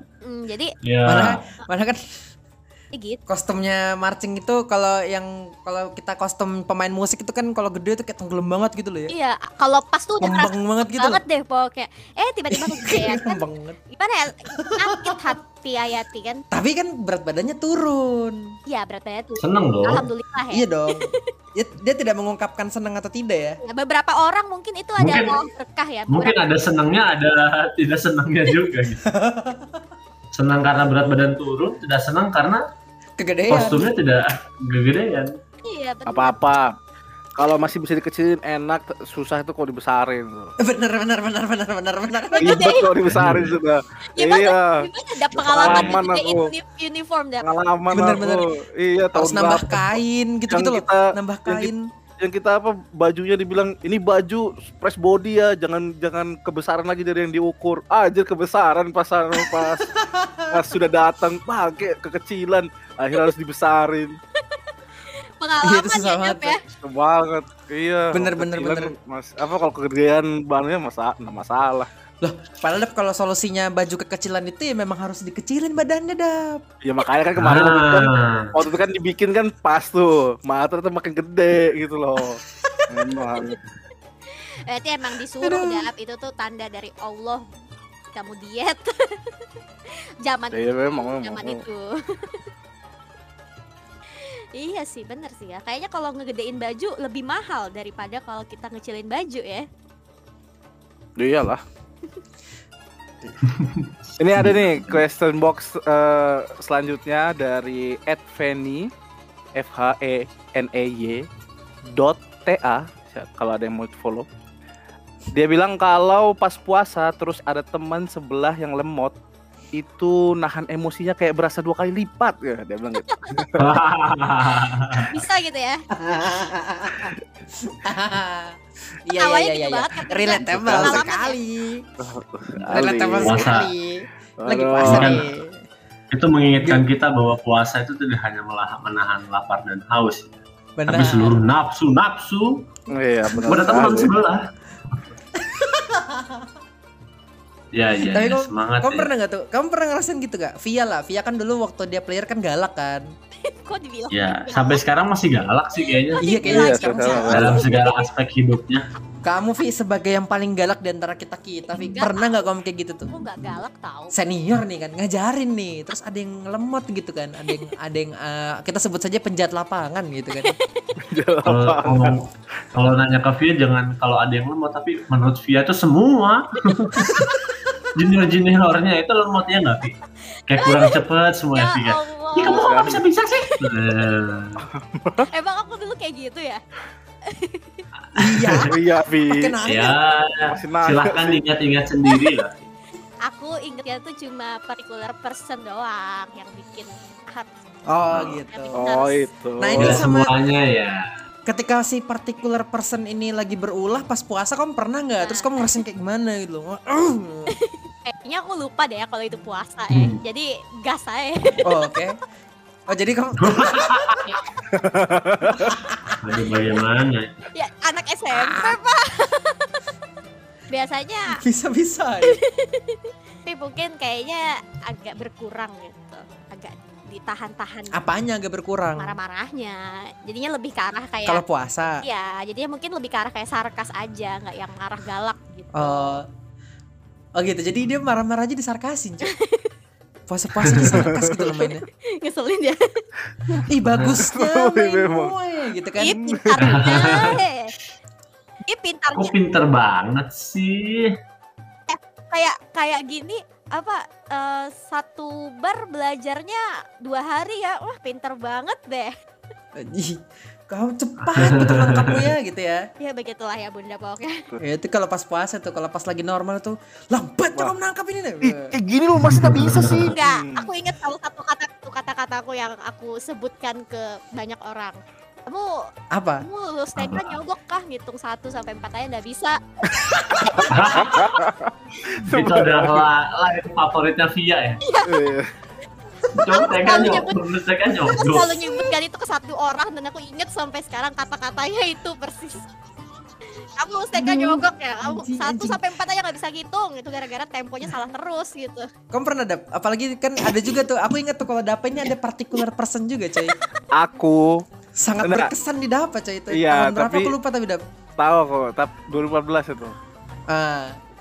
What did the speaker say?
Hmm, jadi Ya. Mana mana kan gitu. kostumnya marching itu kalau yang kalau kita kostum pemain musik itu kan kalau gede tuh kayak tenggelam banget gitu loh ya. Iya, kalau pas tuh udah banget gitu loh. banget deh pokoknya. Eh tiba-tiba kegedean kan. Banget. Gimana ya? Sakit hati Ayati kan. Tapi kan berat badannya turun. Iya, berat badannya tuh. Seneng dong. Alhamdulillah ya. Iya dong. dia, dia tidak mengungkapkan senang atau tidak ya. Ya, Beberapa orang mungkin itu ada Mungkin- mau berkah ya. Mungkin ada senangnya, ada tidak senangnya juga gitu. Senang karena berat badan turun, tidak senang karena Kegedean. kostumnya tidak kegedean. Iya, benar. Apa-apa. Kalau masih bisa dikecilin enak, susah itu kalau dibesarin. Bener bener bener bener bener bener. Ribet kalau dibesarin sudah. Gimana? Iya. Ada pengalaman Pengalaman aku. uni- uniform dah. Pengalaman Bener, aku. bener. Iya, tahun Harus nambah berapa. kain gitu-gitu Yang loh. kita- Nambah yang kain. yang kita apa bajunya dibilang ini baju press body ya jangan jangan kebesaran lagi dari yang diukur aja kebesaran pas pas pas sudah datang pakai kekecilan akhirnya harus dibesarin Iya, itu Pengalaman susah ya, banget ya. Susah banget iya Bener, bener, bener. mas apa kalau kegedean bahannya masa nggak masalah Padahal Dap, kalau solusinya baju kekecilan itu ya memang harus dikecilin badannya dap. ya makanya kan kemarin waktu itu kan, Ah, waktu itu kan dibikin kan pas tuh mata tuh makin gede gitu loh emang Berarti emang disuruh Dap, itu tuh tanda dari Allah kamu diet. Zaman ya memang memang zaman itu. iya sih, bener sih ya. Kayaknya kalau ngegedein baju lebih mahal daripada kalau kita ngecilin baju ya. Iyalah. Ini ada nih question box eh, selanjutnya dari Ed Fanny F H E N E Y dot T A kalau ada yang mau follow. Dia bilang kalau pas puasa terus ada teman sebelah yang lemot itu nahan emosinya kayak berasa dua kali lipat ya dia bilang gitu. Bisa gitu ya. Iya iya iya gitu iya. banget, tapi Relatable sekali. Ali. Relatable Puasa. sekali. Lagi puasa Kan. nih. itu mengingatkan kita bahwa puasa itu tidak hanya melah- menahan lapar dan haus, Benar. tapi seluruh nafsu nafsu Iya benar. sekali. sebelah. Ya, ya, Tapi ya, kamu- semangat Kamu ya. pernah nggak tuh? Kamu pernah ngerasain gitu gak? Via lah, Via kan dulu waktu dia player kan galak kan. Kok dibilang? Ya, sampai sekarang masih galak sih kayaknya. Iya kayaknya Iya, sekarang sekarang sih. Dalam segala aspek hidupnya. Kamu Vi sebagai yang paling galak di antara kita kita, Vi. Enggak. Pernah nggak kamu kayak gitu tuh? Aku nggak galak tau. Senior nih kan ngajarin nih, terus ada yang lemot gitu kan, ada yang ada yang eh, kita sebut saja penjahat lapangan gitu kan. Kalau kalau nanya ke Via jangan kalau ada yang lemot tapi menurut Via tuh semua junior juniornya itu lemotnya nggak Vi? Kayak kurang cepet semua Ya ya. Ya kamu kok bisa bisa sih? Eh, Emang aku dulu kayak gitu ya? iya, Iya, Vi. ya silahkan sih. ingat-ingat sendiri lah. Aku ingetnya tuh cuma particular person doang yang bikin hard. Oh gitu. Oh, itu. Nah, ini sama- semuanya ya. Ketika si particular person ini lagi berulah pas puasa kamu pernah nggak? Terus kamu ngerasain kayak gimana gitu loh? Uh. Kayaknya aku lupa deh ya kalau itu puasa ya. Hmm. Jadi gas aja. Oh, oke. Oh jadi kamu Aduh bagaimana? ya anak SMP pak. Biasanya bisa-bisa. ya? tapi mungkin kayaknya agak berkurang gitu. Ditahan-tahan Apanya agak berkurang? marah-marahnya. Jadinya lebih ke arah kayak Kalau puasa. Iya, jadinya mungkin lebih ke arah kayak sarkas aja, nggak yang arah galak gitu. Oh. Oh gitu. Jadi dia marah-marah aja disarkasin, cuy. Puasa-puasa disarkas gitu loh mainnya. Ngeselin ya. Ih bagusnya main gue gitu kan. Ih, pintarnya. eh. Ih, Kok pintarnya pinter banget sih? kayak kayak gini apa eh, satu bar belajarnya dua hari ya. Wah, pintar banget deh. Ih, kamu cepat betul kamu ya gitu ya. Ya begitulah ya Bunda pokoknya. Ya, itu kalau pas puasa tuh, kalau pas lagi normal tuh lambat kamu menangkap ini nih. Ih, kayak gini loh masih tak bisa sih. Enggak, aku ingat salah satu kata kata-kataku yang aku sebutkan ke banyak orang. Kamu Apa? kamu lulus TK nyogok kah ngitung 1 sampai 4 aja nggak bisa. Itu adalah live favoritnya Via ya. Iya. Nyok, nyebut- terus tekan nyok. Aku selalu nyebutkan itu ke satu orang dan aku inget sampai sekarang kata-katanya itu persis. Kamu lulus TK nyogok ya, kamu Anjing, 1 anjing. sampai 4 aja nggak bisa ngitung. Itu gara-gara temponya salah terus gitu. Kamu pernah dap? Apalagi kan ada juga tuh. Aku ingat tuh kalau dapetnya ada particular person juga, coy. Aku Sangat Enggak. berkesan di dapat coy itu. Iya, Tahun berapa tapi- aku lupa tapi dap. tahu kok, tap 2014 itu. Ah.